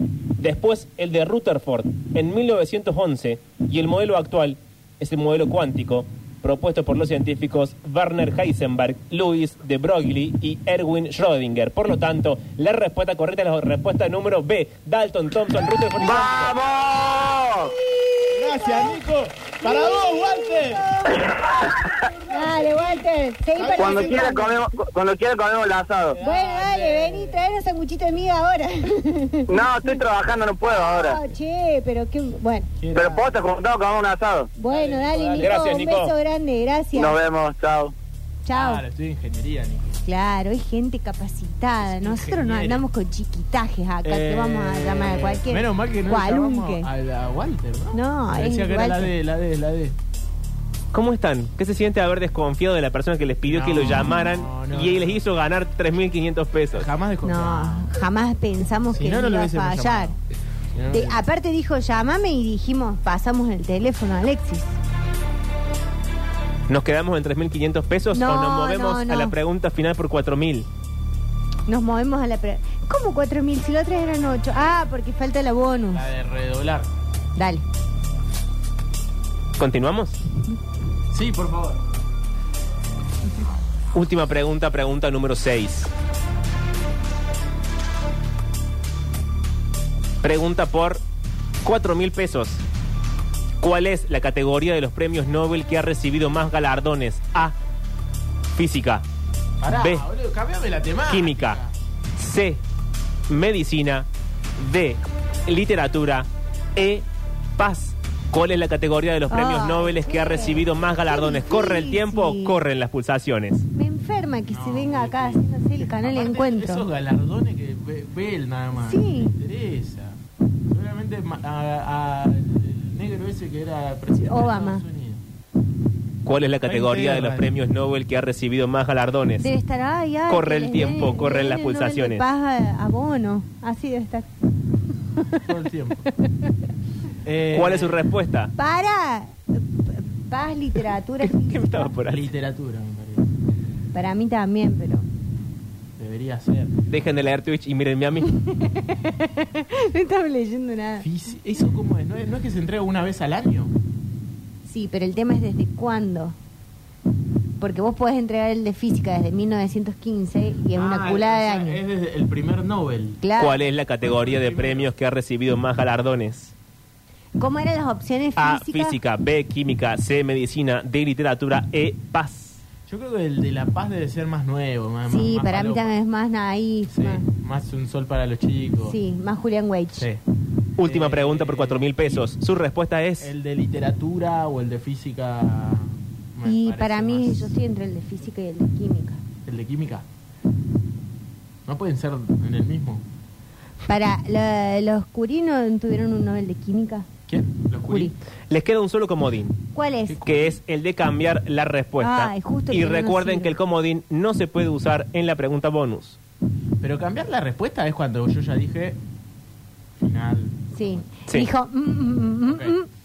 Después el de Rutherford en 1911. Y el modelo actual es el modelo cuántico propuesto por los científicos Werner Heisenberg, Louis de Broglie y Erwin Schrödinger. Por lo tanto, la respuesta correcta es la respuesta número B. Dalton, Thomson, Rutherford. y Schrödinger. ¡Vamos! Gracias, Nico. Para vos, Walter. Dale, Walter. Seguí Cuando quiera participando. comemos, cu- cuando quiera comemos el asado. Bueno, dale, vení, traenos sanguchito de miga ahora. No, estoy trabajando, no puedo ahora. No, che, pero qué... Bueno, Pero posta, juntado comemos un asado. bueno, dale, Nico, Gracias, un Nico. beso grande, gracias. Nos vemos, chao. Chao. Claro, estoy en ingeniería, Nico. Claro, hay gente capacitada. Nosotros no ingeniero. andamos con chiquitajes acá, Eh, que vamos a llamar a cualquier... Menos mal que no cualunque. llamamos a, la- a Walter, ¿no? No, Me decía es que era la Walter. D, la D, la D. ¿Cómo están? ¿Qué se siente haber desconfiado de la persona que les pidió No, que lo llamaran no, no, y no. les hizo ganar 3.500 pesos? Jamás desconfiamos. No, jamás pensamos Si que no, no no lo iba a hubiésemos fallar. llamado. Si no, no De- lo- aparte dijo, llámame y dijimos, pasamos el teléfono a Alexis. ¿Nos quedamos en 3.500 pesos No, o nos movemos no, no. a la pregunta final por 4.000? Nos movemos a la... Pre ¿Cómo 4.000? Si los tres eran 8. Ah, porque falta la bonus. La de redoblar. Dale. ¿Continuamos? Sí, por favor. Última pregunta, pregunta número 6. Pregunta por 4 mil pesos. ¿Cuál es la categoría de los premios Nobel que ha recibido más galardones? A. Física. Pará, B. boludo, cambiame la temática. Química. C. Medicina. D. Literatura. E. Paz. ¿Cuál es la categoría de los premios Ay, Nobel que ha qué- recibido más qué galardones? ¿Corre el tiempo? difícil. Corren las pulsaciones. Me enferma que se venga acá haciéndose el canal Aparte, Encuentro. Esos galardones que ve, ve él nada más. Sí. Me interesa. Seguramente ma- a- a- el negro ese que era presidente Obama. de Estados Unidos. ¿Cuál es la categoría de los Veinte, premios Nobel que ha recibido más galardones? Debe estar, ay, ay, Corre que el les tiempo, den- corren den las el Nobel de pulsaciones. Paz a- a Bono. así debe estar. Todo el tiempo. Eh, ¿Cuál es su respuesta? Para p- paz, literatura, ¿Qué me estaba por ahí? Literatura, me parece. para mí también, pero Debería ser. Dejen de leer Twitch y mírenme a mí. no estaba leyendo nada. Fisi- ¿Eso cómo es? ¿No, es? no es que se entrega una vez al año? Sí, pero el tema es desde cuándo. Porque vos podés entregar el de física desde 1915 y es una Ah, culada de o sea, año. Es desde el primer Nobel. Claro. ¿Cuál es la categoría de premios que ha recibido más galardones? ¿Cómo eran las opciones Ah, A. físicas? Física. B. Química. C. Medicina. D. Literatura. E. Paz. Yo creo que el de La Paz debe ser más nuevo. Más, Sí, más- más para mí palopa. también es más naif. Sí, más- más un sol para los chicos. Sí, más Julián Weich. Sí. Última Eh, pregunta por cuatro mil pesos. Su respuesta es. El de literatura o el de física. me Y parece para mí, más- yo estoy entre el de física y el de química. El de química. No pueden ser en el mismo. Para la- los curinos tuvieron un Nobel de química. ¿Quién? Los Curí. Curí. Les queda un solo comodín. ¿Cuál es? que es el de cambiar la respuesta. Ay, justo el y que no nos recuerden sirve. que el comodín no se puede usar en la pregunta bonus. Pero cambiar la respuesta es cuando yo ya dije. Final. Sí. Sí. Dijo. mm, mm, mm, mm, Ok. mm.